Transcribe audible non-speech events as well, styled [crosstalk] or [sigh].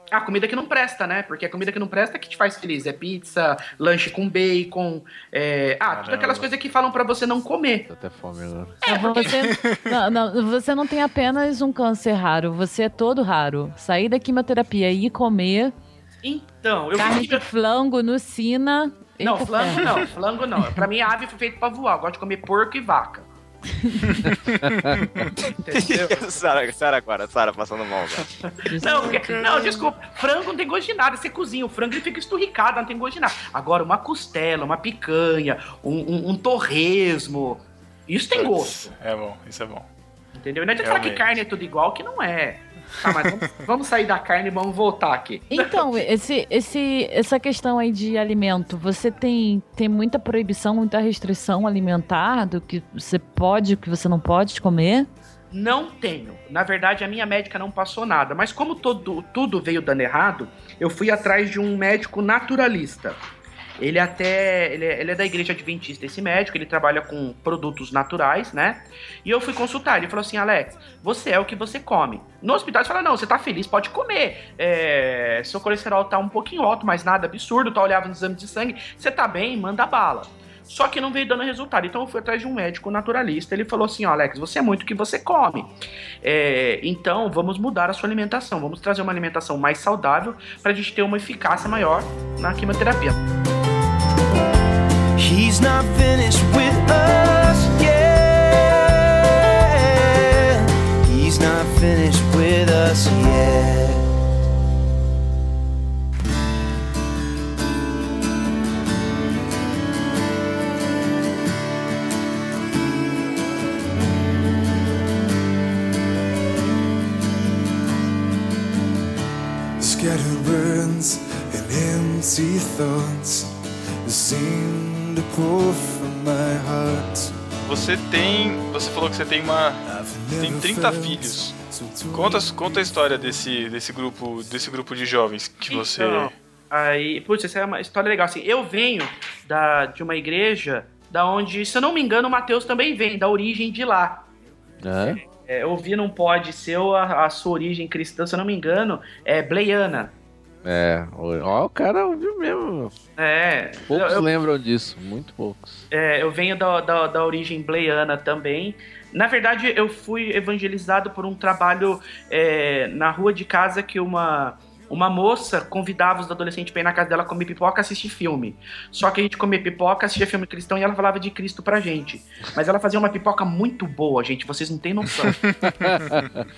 a comida que não presta, né? Porque a comida que não presta é que te faz feliz. É pizza, lanche com bacon, é... Ah, tudo Caramba. aquelas coisas que falam pra você não comer. tô até fome agora. Você, [laughs] não, não, você não tem apenas um câncer raro, você é todo raro. Sair da quimioterapia e ir comer Então, eu carne fiz... de flango no Sina. Não, flango não, flango não. Pra mim, a ave foi feita pra voar. Eu gosto de comer porco e vaca. [laughs] Entendeu? Sara, Sara agora, Sara passando mal, velho. Não, porque- não, desculpa. Frango não tem gosto de nada. Você cozinha o frango, ele fica esturricado, não tem gosto de nada. Agora, uma costela, uma picanha, um, um- um torresmo. Isso tem gosto. É bom, isso é bom. Entendeu? Não adianta falar que carne é tudo igual, que não é. Tá, mas vamos, [laughs] vamos sair da carne e vamos voltar aqui. Então, esse, esse, essa questão aí de alimento, você tem, tem muita proibição, muita restrição alimentar do que você pode e o que você não pode comer? Não tenho. Na verdade, a minha médica não passou nada. Mas como todo, tudo veio dando errado, eu fui atrás de um médico naturalista. Ele até. Ele é, ele é da igreja adventista, esse médico, ele trabalha com produtos naturais, né? E eu fui consultar. Ele falou assim: Alex, você é o que você come. No hospital, ele fala: não, você tá feliz, pode comer. É, seu colesterol tá um pouquinho alto, mas nada absurdo. Tá olhando nos exames de sangue. Você tá bem, manda bala. Só que não veio dando resultado. Então eu fui atrás de um médico naturalista. Ele falou assim: ó, Alex, você é muito o que você come. É, então vamos mudar a sua alimentação. Vamos trazer uma alimentação mais saudável para a gente ter uma eficácia maior na quimioterapia. He's not finished with us yet. He's not finished with us yet. Scattered words and empty thoughts seem to pour from my heart. Você tem. Você falou que você tem uma. Tem 30 filhos. Conta, conta a história desse, desse grupo desse grupo de jovens que você. Então, aí, putz, essa é uma história legal. Assim, eu venho da, de uma igreja da onde, se eu não me engano, o Mateus também vem, da origem de lá. É? É, eu vi não pode seu a, a sua origem cristã, se eu não me engano, é bleiana. É, ó, o cara ouviu mesmo. É, Poucos eu- lembram disso, muito poucos. É, eu venho da, da, da origem bleiana também. Na verdade, eu fui evangelizado por um trabalho é, na rua de casa que uma, uma moça convidava os adolescentes para ir na casa dela comer pipoca e assistir filme. Só que a gente comia pipoca, assistia filme cristão e ela falava de Cristo pra gente. Mas ela fazia uma pipoca muito boa, gente, vocês não têm noção.